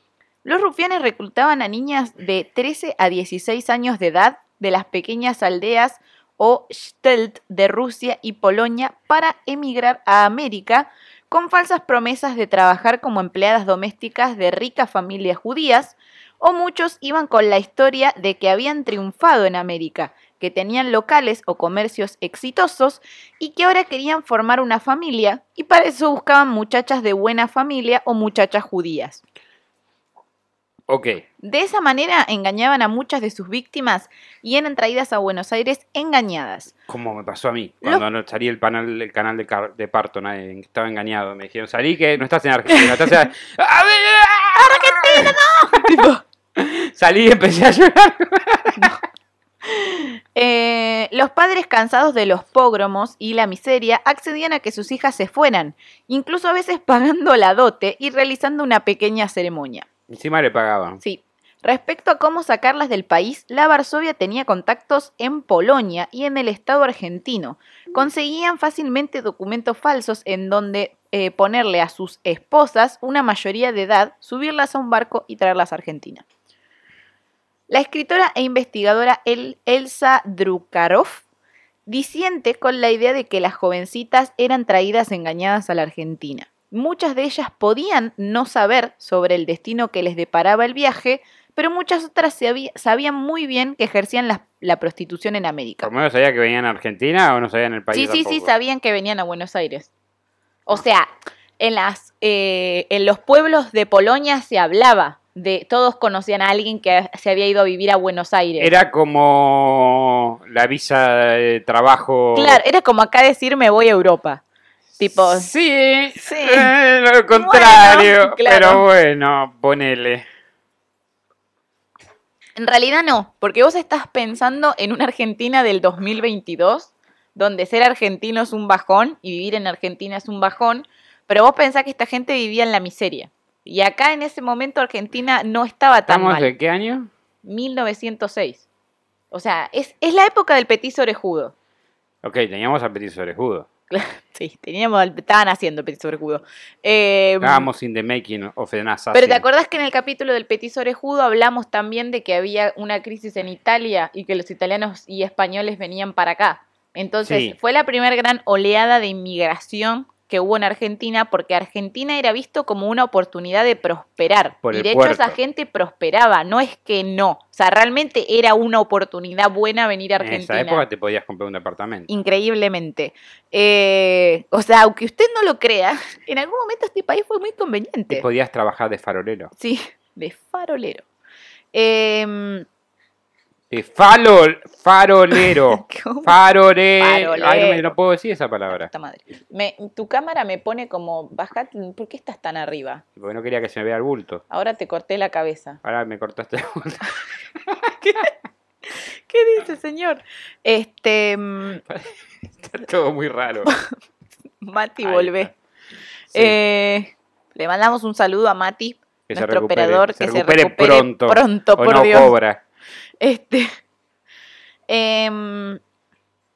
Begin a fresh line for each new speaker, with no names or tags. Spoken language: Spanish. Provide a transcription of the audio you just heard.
Los rufianes reclutaban a niñas de 13 a 16 años de edad de las pequeñas aldeas o Stelt de Rusia y Polonia para emigrar a América con falsas promesas de trabajar como empleadas domésticas de ricas familias judías, o muchos iban con la historia de que habían triunfado en América, que tenían locales o comercios exitosos y que ahora querían formar una familia y para eso buscaban muchachas de buena familia o muchachas judías.
Ok.
De esa manera engañaban a muchas de sus víctimas y eran traídas a Buenos Aires engañadas.
Como me pasó a mí, cuando salí el, panel, el canal de, de parto, nadie, estaba engañado. Me dijeron, salí que no estás en Argentina, estás en... ¡Argentina, no! Salí y empecé a llorar.
Eh, los padres cansados de los pogromos y la miseria accedían a que sus hijas se fueran, incluso a veces pagando la dote y realizando una pequeña ceremonia.
Encima le pagaban.
Sí. Respecto a cómo sacarlas del país, la Varsovia tenía contactos en Polonia y en el Estado argentino. Conseguían fácilmente documentos falsos en donde eh, ponerle a sus esposas una mayoría de edad, subirlas a un barco y traerlas a Argentina. La escritora e investigadora El- Elsa Drukarov disiente con la idea de que las jovencitas eran traídas engañadas a la Argentina. Muchas de ellas podían no saber sobre el destino que les deparaba el viaje, pero muchas otras sabían muy bien que ejercían la, la prostitución en América.
¿Por lo menos sabía que venían a Argentina o no sabían el país
Sí, sí, sí,
tampoco?
sabían que venían a Buenos Aires. O sea, en, las, eh, en los pueblos de Polonia se hablaba de, todos conocían a alguien que se había ido a vivir a Buenos Aires.
Era como la visa de trabajo.
Claro, era como acá decir me voy a Europa. Tipo,
Sí,
Sí.
eh, lo contrario.
Bueno, claro.
Pero bueno, ponele.
En realidad no, porque vos estás pensando en una Argentina del 2022, donde ser argentino es un bajón y vivir en Argentina es un bajón, pero vos pensás que esta gente vivía en la miseria. Y acá en ese momento Argentina no estaba tan
¿Estamos
mal.
de qué año?
1906. O sea, es, es la época del petiso orejudo.
Ok, teníamos a Petit Orejudo.
Sí, teníamos, al- estaban haciendo el petiso orejudo. Eh,
Estábamos in the making of an assassin.
Pero te acordás que en el capítulo del petiso orejudo hablamos también de que había una crisis en Italia y que los italianos y españoles venían para acá. Entonces
Sí.
fue la primera gran oleada de inmigración que hubo en Argentina porque Argentina era visto como una oportunidad de prosperar.
Por
y de hecho esa gente prosperaba, no es que no. O sea, realmente era una oportunidad buena venir a
En
Argentina.
esa época te podías comprar un departamento.
Increíblemente. Eh, o sea, aunque usted no lo crea, en algún momento este país fue muy
Y
conveniente.
podías trabajar de farolero.
Sí, de farolero. Em,
Falol, farolero.
Farolero.
Ay, no, puedo decir esa palabra.
Madre. Me- tu cámara me pone como, baja, ¿por qué estás tan arriba?
Porque no quería que se me vea el bulto.
Ahora te corté la cabeza.
Ahora me cortaste el bulto.
¿Qué dice, señor? Este, mm,
Está todo muy raro.
Mati, volvé.
Sí,
Eh, le mandamos un saludo a Mati,
que se
nuestro
recupere,
operador,
se
que
recupere
se recupere
pronto.
pronto,
o
por
no
Dios.
cobra.
Este. em,